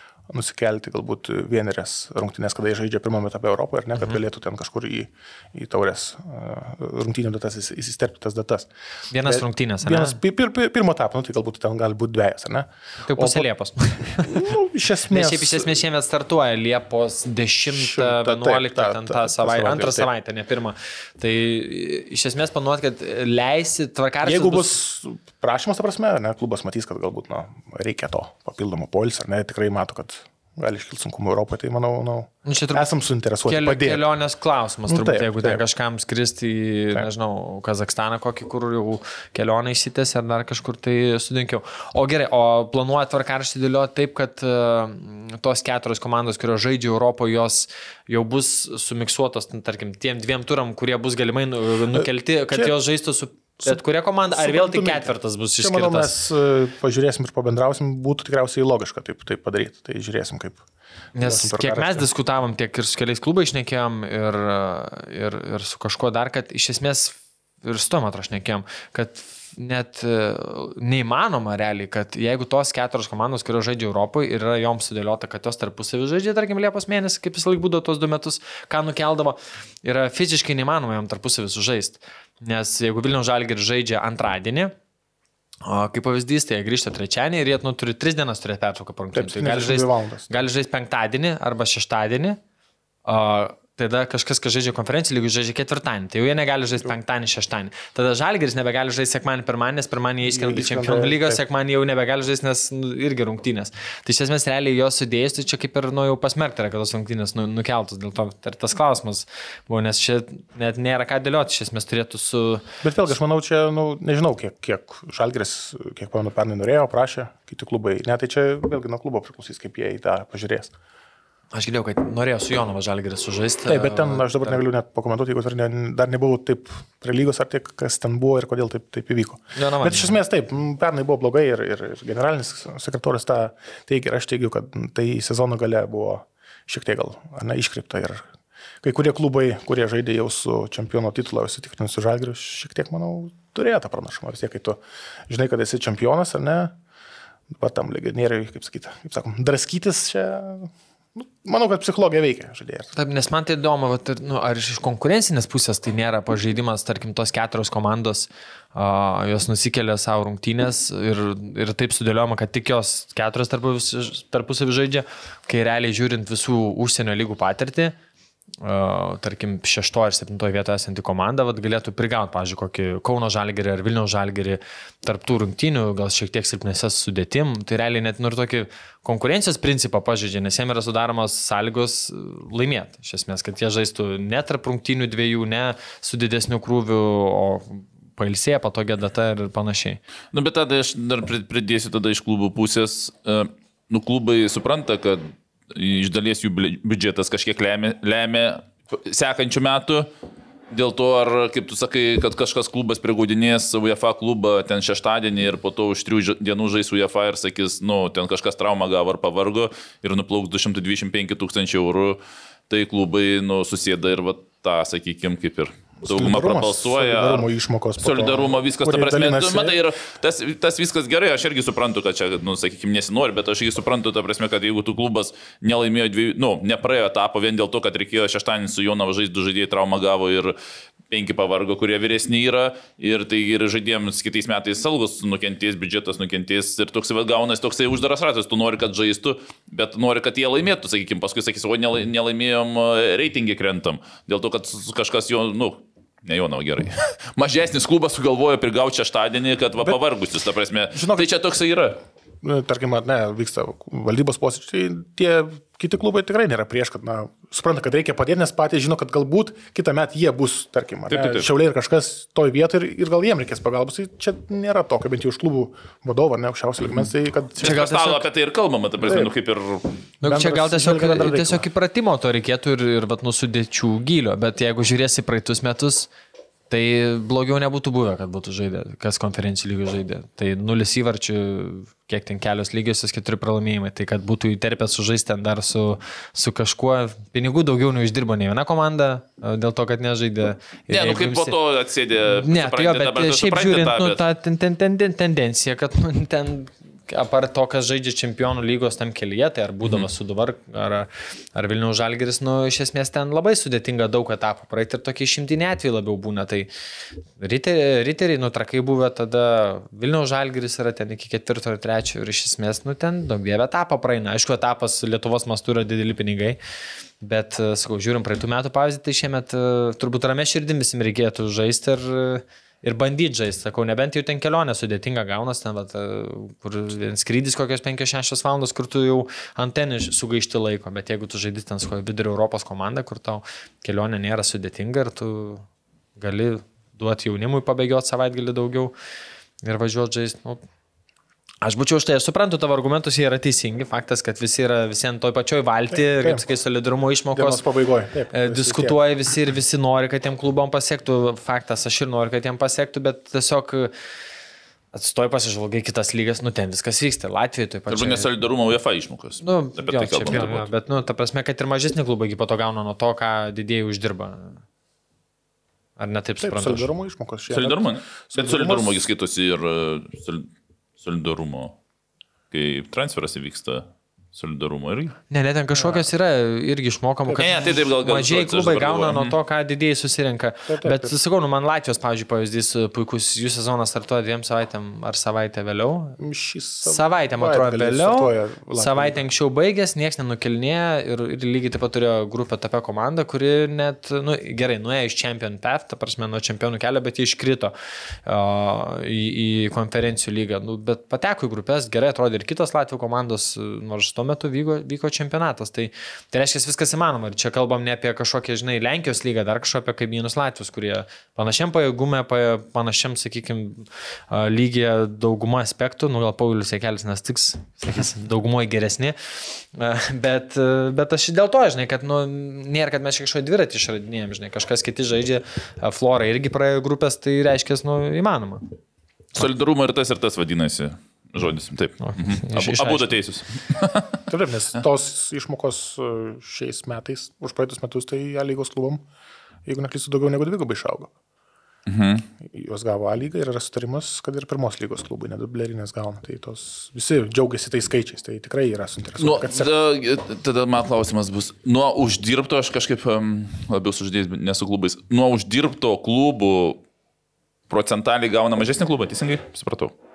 nusikelti galbūt vienerias rungtynės, kada jie žaidžia pirmame etape Europoje, ar ne, kad mhm. galėtų ten kažkur į, į taurės rungtynių datas įsisterpti tas datas. Vienas Bet, rungtynės, ar ne? Vienas pir, pir, pirmo etapo, nu, tai galbūt ten gali būti dviejas, ar ne? Tai pusė Liepos. nu, iš esmės. Nes šiaip iš esmės šiemet startuoja Liepos 10-11, ten tą savaitę, antrą savaitę, ne pirmą. Tai iš esmės panuot, kad leisi tvarkarį. Jeigu bus prašymas, ta prasme, ne, klubas matys, kad galbūt nu, reikia to papildomo polis, ar ne, tikrai mato, kad gali iškilti sunkumų Europoje, tai manau, nu, nu esam suinteresuoti. Keli, padėti. kelionės klausimas, nu, turbūt, nu, taip, jeigu taip. ten kažkam skristi į, taip. nežinau, Kazakstaną, kokį, kur jau kelionę išsitęs ar dar kažkur tai sudinkiau. O gerai, o planuoja tvarkarštį dėlioti taip, kad uh, tos keturios komandos, kurios žaidžia Europoje, jos jau bus sumiksuotos, tarkim, tiem dviem turam, kurie bus galimai nu, nukelti, kad Čia... jos žaistų su Bet kuria komanda, ar vėl tik ketvirtas bus išskirtas? Manau, mes e, pažiūrėsim ir pabendrausim, būtų tikriausiai logiška taip, taip padaryti. Tai žiūrėsim, kaip. Nes kiek mes diskutavom, tiek ir su keliais klubais šnekėjom ir, ir, ir su kažkuo dar, kad iš esmės ir su tom atrašnekėjom, kad net e, neįmanoma realiai, kad jeigu tos keturios komandos, kurios žaidžia Europoje ir yra joms sudėliota, kad jos tarpusavį žaidžia, tarkim, Liepos mėnesį, kaip vis laik būdavo tos du metus, ką nukeldavo, yra fiziškai neįmanoma jom tarpusavį sužaisti. Nes jeigu Vilnių Žalgirį žaidžia antradienį, O kaip pavyzdys, tai jie grįžta trečiadienį ir jie nu, turi tris dienas turėti pertrauką po rungtynių. Tai gali žaisti žaist penktadienį arba šeštadienį. O Tada kažkas, kas žaidžia konferencijų lygų, žaidžia ketvirtadienį, tai jau jie negali žaisti penktadienį, šeštadienį. Tada žalgeris nebegali žaisti sekmanį, pirmadienį, nes pirmadienį jie iškrenta į čempionų lygą, sekmanį jau nebegali žaisti, nes nu, irgi rungtynės. Tai iš esmės realiai jos sudėjus, tai čia kaip ir nu, jau pasmerkta, kad tos rungtynės nu, nukeltos. Dėl to ir tas klausimas buvo, nes čia net nėra ką dėlioti, iš esmės turėtų su... Bet vėlgi, aš manau, čia, nu, nežinau, kiek, kiek žalgeris, kiek pamenu, pernai norėjo, prašė, kiti klubai. Ne, tai čia vėlgi nuo klubo priklausys, kaip jie į tą pažiūrės. Aš girdėjau, kad norėjo su Jonava Žalgeris sužaisti. Taip, bet ten aš dabar negaliu net pakomentuoti, jeigu dar, ne, dar nebuvau taip prie lygos, ar tik kas ten buvo ir kodėl taip, taip įvyko. Jonava. Bet iš esmės taip, pernai buvo blogai ir, ir, generalinis sekretorius tą teigia ir aš teigiu, kad tai sezono gale buvo šiek tiek gal, ne, iškripta ir kai kurie klubai, kurie žaidė jau su čempiono titulo, įsitikrinusiu žalgiriu, šiek tiek, manau, turėjo tą pranašumą. Vis tiek, kai tu žinai, kad esi čempionas, ar ne, pat tam legionieriui, kaip sakyti, kaip sakom, draskytis čia Nu, manau, kad psichologija veikia žaidėjas. Taip, nes man tai įdomu, vat, nu, ar iš konkurencinės pusės tai nėra pažeidimas, tarkim, tos keturios komandos, uh, jos nusikėlė savo rungtynės ir, ir taip sudėliojama, kad tik jos keturios tarpusavį žaidžia, kai realiai žiūrint visų užsienio lygų patirtį, Uh, tarkim, šeštoje ir septintoje vietoje esanti komanda vat, galėtų prigauti, pavyzdžiui, kokį Kauno žalgerį ar Vilniaus žalgerį tarptų rungtynių, gal šiek tiek silpnesės sudėtim. Tai realiai net nori tokį konkurencijos principą pažydžia, nes jiems yra sudaromos sąlygos laimėti. Iš esmės, kad jie žaistų ne tarp rungtynių dviejų, ne su didesniu krūviu, o pailsėję, patogia data ir panašiai. Na, nu, bet tada aš dar pridėsiu tada iš klubų pusės. Nu, klubai supranta, kad iš dalies jų biudžetas kažkiek lemia, lemia sekančių metų. Dėl to, ar, kaip tu sakai, kad kažkas klubas prigaudinės UEFA klubą ten šeštadienį ir po to už trijų dienų žais UEFA ir sakys, nu, ten kažkas traumą gavo ar pavargo ir nuplauks 225 tūkstančių eurų, tai klubai, nu, susėda ir va tą, sakykime, kaip ir dauguma prabalsuoja. Solidarumo išmokos. Solidarumo viskas, ta prasme, tu, matai, ir tas, tas viskas gerai, aš irgi suprantu, kad čia, nu, sakykime, nesinori, bet aš irgi suprantu, ta prasme, kad jeigu tu klubas nelaimėjo dviejų, nu, nepraėjo etapą vien dėl to, kad reikėjo šeštadienį su Jonava žaisti, du žaidėjai traumą gavo ir penki pavargo, kurie vyresni yra ir tai ir žaidėjams kitais metais algos nukentės, biudžetas nukentės ir toks vad gaunas toksai uždaras ratas, tu nori, kad žaistų, bet nori, kad jie laimėtų, sakykime, paskui sakys, o nelaimėjom reitingį krentam, dėl to, kad kažkas jo, nu, Ne Jonau gerai. Mažesnis klubas sugalvojo prigauti šeštadienį, kad va, pavargusis, ta prasme. Žinok, tai čia toksai yra. Tarkim, ne, vyksta valdybos posėdžiai, tai tie kiti klubai tikrai nėra prieš, kad, na, supranta, kad reikia padėti, nes patys žino, kad galbūt kitą metą jie bus, tarkim, taip, taip, taip. šiauliai ir kažkas toj vietoje ir, ir gal jiem reikės pagalbos. Tai čia nėra tokio, bent jau iš klubų vadovo, ne aukščiausio lygmens. Tai, kad... Čia gal tiesiog... apie tai ir kalbama, ta prasme, nu, kaip ir... Nu, čia gal tiesiog, tiesiog įpratimo to reikėtų ir, ir vat, nusudėčių gylio, bet jeigu žiūrėsi praeitus metus, Tai blogiau nebūtų buvę, kad būtų žaidę, kas konferencijų lygių žaidė. Tai nulis įvarčių, kiek ten kelios lygiosios, keturi pralaimėjimai. Tai kad būtų įterpę sužaisti ten dar su, su kažkuo, pinigų daugiau neuždirbo ne viena komanda, dėl to, kad nežaidė. Ne, nu kaip po to atsėdė. Ne, tai jo, bet šiaip žiūrint, tą, bet... nu, ta ten, ten, ten, ten, tendencija, kad nu, ten apart to, kas žaidžia čempionų lygos tam kelyje, tai ar būdamas mm. Suduvar, ar, ar Vilniaus Žalgeris, nu, iš esmės ten labai sudėtinga daug etapų praeiti ir tokie šimtiniai atvejai labiau būna. Tai riteriai, riteriai nutrakai buvę tada Vilniaus Žalgeris yra ten iki ketvirto ir trečio ir iš esmės, nu, ten daug dievė etapą praeina. Aišku, etapas Lietuvos mastu yra dideli pinigai. Bet, sakau, žiūrim praeitų metų pavyzdį, tai šiemet turbūt ramė širdimis reikėtų žaisti ir ir bandyti žaisti. Sakau, nebent jau ten kelionė sudėtinga gaunas, ten, vat, kur skrydis kokios 5-6 valandos, kur tu jau antenį sugaišti laiko, bet jeigu tu žaidži ten su vidurio Europos komanda, kur tau kelionė nėra sudėtinga ir tu gali duoti jaunimui pabėgioti savaitgalį daugiau ir važiuoti žaisti, nu, Aš būčiau už tai, aš suprantu tavo argumentus, jie yra teisingi, faktas, kad visi yra visi ant toj pačioj valti, taip, taip. kaip sakai, solidarumo išmokos. pabaigoje. Taip, e, diskutuoja visi ir visi nori, kad tiem klubom pasiektų, faktas, aš ir noriu, kad tiem pasiektų, bet tiesiog Atstoj pasižvalgai kitas lygas, nu ten viskas vyksta. Latvijoje taip pat. Turbūt nesolidarumo UEFA išmokos. Nu, apie jo, tai kalbam. Jo, jo, bet, nu, ta prasme, kad ir mažesni klubai po to gauna nuo to, ką didėjai uždirba. Ar ne taip suprantu? Solidarumo išmokos. Solidarumo, ne? Bet solidarumo skaitosi ir solidarumo, kai transferas įvyksta solidarumo irgi? Ne, net ten kažkokios yra irgi išmokama, kad ne, tai taip gal gal. Mažiai klubai gauna nuo to, ką didėjai susirenka. Taip, taip, Bet, taip. sakau, nu, man Latvijos, pavyzdžiui, pavyzdys puikus, jų sezonas startuoja dviem savaitėm ar savaitę vėliau. Šį savaitę, man atrodo, vėliau. Savaitę anksčiau baigęs, niekas nenukelnėja ir, ir lygiai taip pat turėjo grupę tapę komandą, kuri net, nu, gerai, nuėjo iš Champion Path, ta prasme, nuo čempionų kelio, bet jie iškrito uh, į, į konferencijų lygą. Nu, bet pateko į grupės, gerai atrodė ir kitos Latvijos komandos, nors tuo metu vyko, vyko čempionatas. Tai, tai reiškia, viskas įmanoma. Ir čia kalbam ne apie kažkokią, žinai, Lenkijos lygą, dar kažkokią apie kaimynus Latvijos, kurie panašiam pajėgume, panašiam, sakykime, lygiai dauguma aspektų, nu gal Paulius Jekelis nestiks, sakysim, daugumoje geresni. Bet, bet aš dėl to, žinai, kad, nu, nėra, kad mes kažkokį dviratį išradinėjom, žinai, kažkas kiti žaidžia, Flora irgi praėjo grupės, tai reiškia, nu, įmanoma. Solidarumo ir tas ir tas vadinasi. Žodis, taip. Mhm. Abu, abu teisūs. taip, nes tos išmokos e, šiais metais, už praeitus metus, tai A lygos klubom, jeigu neklystu, daugiau negu dvigubai išaugo. Mhm. Jos gavo A lygą ir yra sutarimas, kad ir pirmos lygos klubai, nedublerinės gauna. Tai tos visi džiaugiasi tais skaičiais, tai tikrai yra suinteresuoti. Nu, tada, tada man klausimas bus, nuo uždirbto, aš kažkaip labiau suždėjęs nesu klubais, nuo uždirbto klubų procentaliai gauna mažesnį klubą, teisingai? Supratau.